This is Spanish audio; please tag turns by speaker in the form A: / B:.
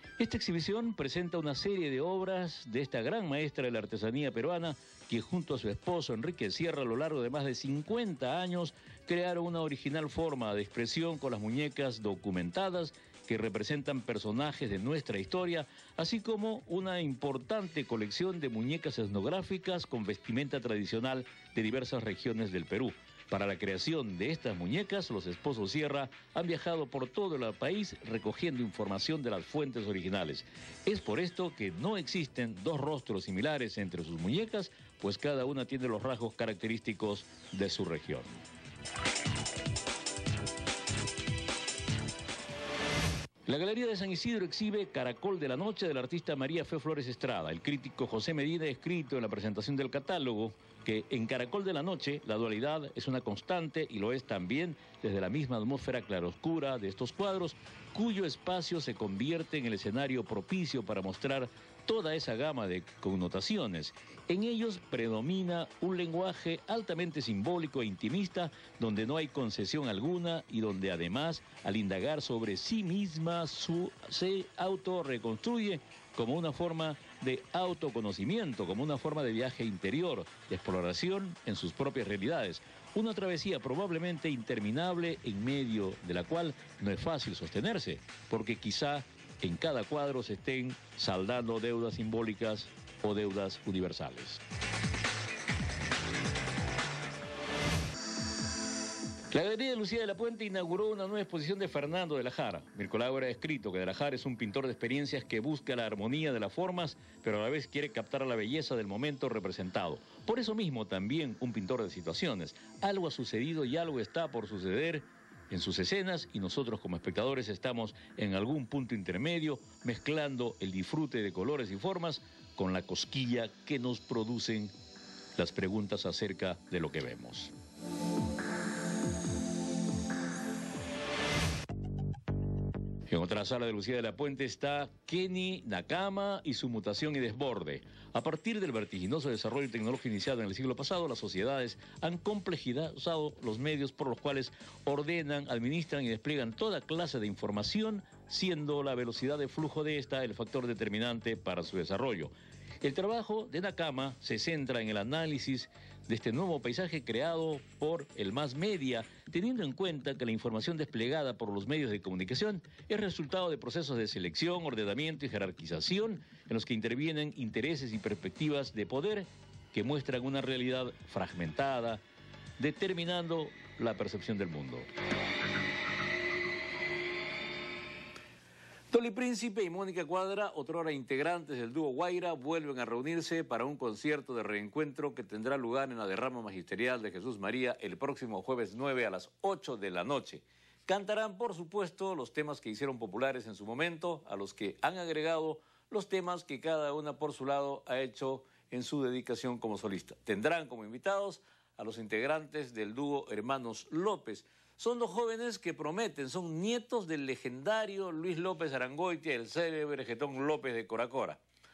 A: Esta exhibición presenta una serie de obras de esta gran maestra de la artesanía peruana, que junto a su esposo Enrique Sierra a lo largo de más de 50 años crearon una original forma de expresión con las muñecas documentadas que representan personajes de nuestra historia, así como una importante colección de muñecas etnográficas con vestimenta tradicional de diversas regiones del Perú. Para la creación de estas muñecas, los esposos Sierra han viajado por todo el país recogiendo información de las fuentes originales. Es por esto que no existen dos rostros similares entre sus muñecas, pues cada una tiene los rasgos característicos de su región. La Galería de San Isidro exhibe Caracol de la Noche del artista María Fe Flores Estrada. El crítico José Medina escrito en la presentación del catálogo que en Caracol de la Noche la dualidad es una constante y lo es también desde la misma atmósfera claroscura de estos cuadros, cuyo espacio se convierte en el escenario propicio para mostrar toda esa gama de connotaciones. En ellos predomina un lenguaje altamente simbólico e intimista, donde no hay concesión alguna y donde además, al indagar sobre sí misma, su, se autorreconstruye como una forma de autoconocimiento, como una forma de viaje interior, de exploración en sus propias realidades. Una travesía probablemente interminable en medio de la cual no es fácil sostenerse, porque quizá en cada cuadro se estén saldando deudas simbólicas o deudas universales. La Galería de Lucía de la Puente inauguró una nueva exposición de Fernando de la Jara. Mirko ha escrito que de la Jara es un pintor de experiencias que busca la armonía de las formas, pero a la vez quiere captar la belleza del momento representado. Por eso mismo también un pintor de situaciones. Algo ha sucedido y algo está por suceder en sus escenas y nosotros como espectadores estamos en algún punto intermedio mezclando el disfrute de colores y formas con la cosquilla que nos producen las preguntas acerca de lo que vemos. En otra sala de Lucía de la Puente está Kenny Nakama y su mutación y desborde. A partir del vertiginoso desarrollo tecnológico iniciado en el siglo pasado, las sociedades han complejizado los medios por los cuales ordenan, administran y despliegan toda clase de información siendo la velocidad de flujo de esta el factor determinante para su desarrollo. El trabajo de Nakama se centra en el análisis de este nuevo paisaje creado por el más media, teniendo en cuenta que la información desplegada por los medios de comunicación es resultado de procesos de selección, ordenamiento y jerarquización en los que intervienen intereses y perspectivas de poder que muestran una realidad fragmentada, determinando la percepción del mundo. Toli Príncipe y Mónica Cuadra, otrora integrantes del dúo Guaira, vuelven a reunirse para un concierto de reencuentro que tendrá lugar en la derrama magisterial de Jesús María el próximo jueves 9 a las 8 de la noche. Cantarán, por supuesto, los temas que hicieron populares en su momento, a los que han agregado los temas que cada una por su lado ha hecho en su dedicación como solista. Tendrán como invitados a los integrantes del dúo Hermanos López. Son dos jóvenes que prometen, son nietos del legendario Luis López Arangoitia, el célebre Getón López de Coracora.